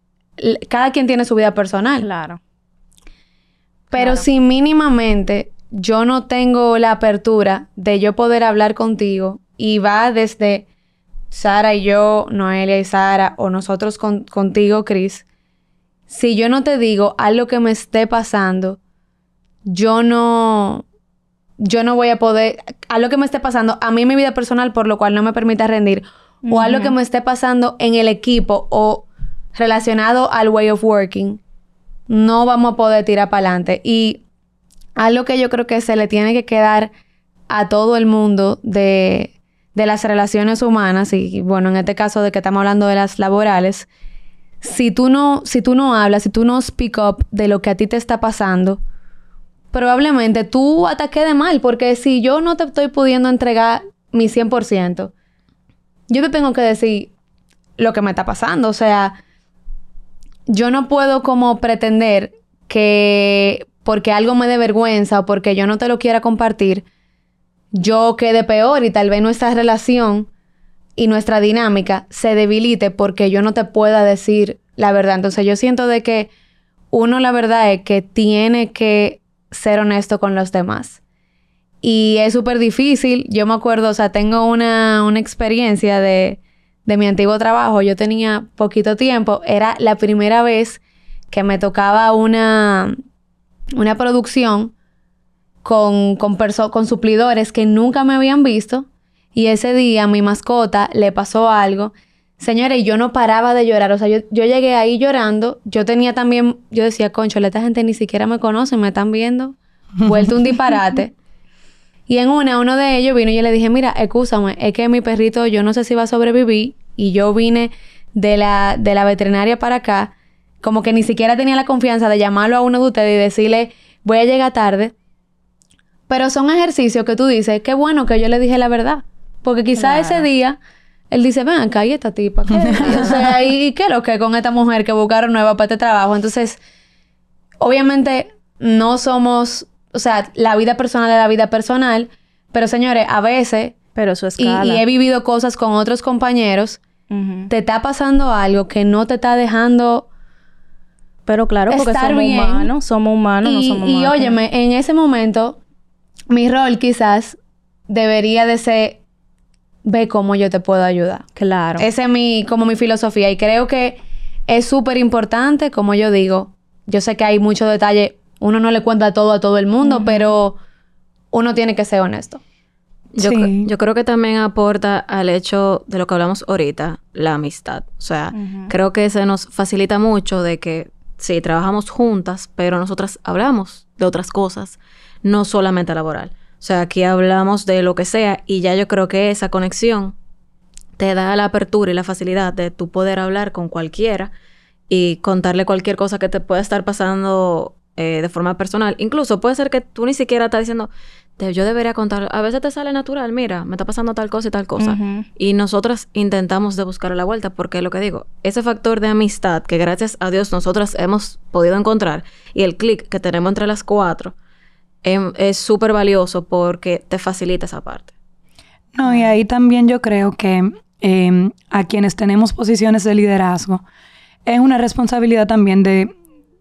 cada quien tiene su vida personal. Claro. Pero Claro. si mínimamente yo no tengo la apertura de yo poder hablar contigo y va desde Sara y yo, Noelia y Sara, o nosotros con- contigo, Chris, si yo no te digo algo que me esté pasando, yo no, yo no voy a poder, algo que me esté pasando a mí en mi vida personal, por lo cual no me permita rendir, o algo que me esté pasando en el equipo o relacionado al way of working, no vamos a poder tirar para adelante. Y algo que yo creo que se le tiene que quedar a todo el mundo de, de las relaciones humanas, y bueno, en este caso de que estamos hablando de las laborales, si tú no, si tú no hablas, si tú no speak up de lo que a ti te está pasando, probablemente tú hasta quede mal, porque si yo no te estoy pudiendo entregar mi 100%, yo te tengo que decir lo que me está pasando. O sea, yo no puedo como pretender que porque algo me dé vergüenza o porque yo no te lo quiera compartir, yo quede peor y tal vez nuestra relación y nuestra dinámica se debilite porque yo no te pueda decir la verdad. Entonces yo siento de que uno la verdad es que tiene que ser honesto con los demás. Y es súper difícil. Yo me acuerdo, o sea, tengo una, una experiencia de, de mi antiguo trabajo. Yo tenía poquito tiempo. Era la primera vez que me tocaba una, una producción con, con, con suplidores que nunca me habían visto. Y ese día mi mascota le pasó algo. Señores, yo no paraba de llorar. O sea, yo, yo llegué ahí llorando. Yo tenía también, yo decía, concho, esta gente ni siquiera me conoce, me están viendo. Vuelto un disparate. Y en una, uno de ellos vino y yo le dije, mira, escúchame, es que mi perrito, yo no sé si va a sobrevivir. Y yo vine de la, de la veterinaria para acá. Como que ni siquiera tenía la confianza de llamarlo a uno de ustedes y decirle, voy a llegar tarde. Pero son ejercicios que tú dices, qué bueno que yo le dije la verdad. Porque quizá ese día él dice, ven acá, ¿y esta tipa? ¿Qué? o sea, ¿y qué es lo que con esta mujer que buscaron nueva para este trabajo? Entonces, obviamente no somos, o sea, la vida personal es la vida personal, pero señores, a veces, Pero su y, escala. y he vivido cosas con otros compañeros, te está pasando algo que no te está dejando Pero claro, porque estar somos bien. humanos. Somos humanos, no y, somos y máquinas. óyeme, en ese momento, mi rol quizás debería de ser, ve cómo yo te puedo ayudar. Claro. Esa es mi, como mi filosofía. Y creo que es súper importante, como yo digo. Yo sé que hay mucho detalle. Uno no le cuenta todo a todo el mundo, pero uno tiene que ser honesto. Yo, Sí. yo creo que también aporta al hecho de lo que hablamos ahorita, la amistad. O sea, creo que se nos facilita mucho de que sí, trabajamos juntas, pero nosotras hablamos de otras cosas, no solamente laboral. O sea, aquí hablamos de lo que sea y ya yo creo que esa conexión te da la apertura y la facilidad de tú poder hablar con cualquiera y contarle cualquier cosa que te pueda estar pasando eh, de forma personal. Incluso puede ser que tú ni siquiera estás diciendo, "Te- yo debería contar. A veces te sale natural, mira, me está pasando tal cosa y tal cosa. Y nosotras intentamos de buscar la vuelta porque lo que digo, ese factor de amistad que gracias a Dios nosotras hemos podido encontrar y el clic que tenemos entre las cuatro em, es súper valioso porque te facilita esa parte. No, y ahí también yo creo que eh, a quienes tenemos posiciones de liderazgo es una responsabilidad también de,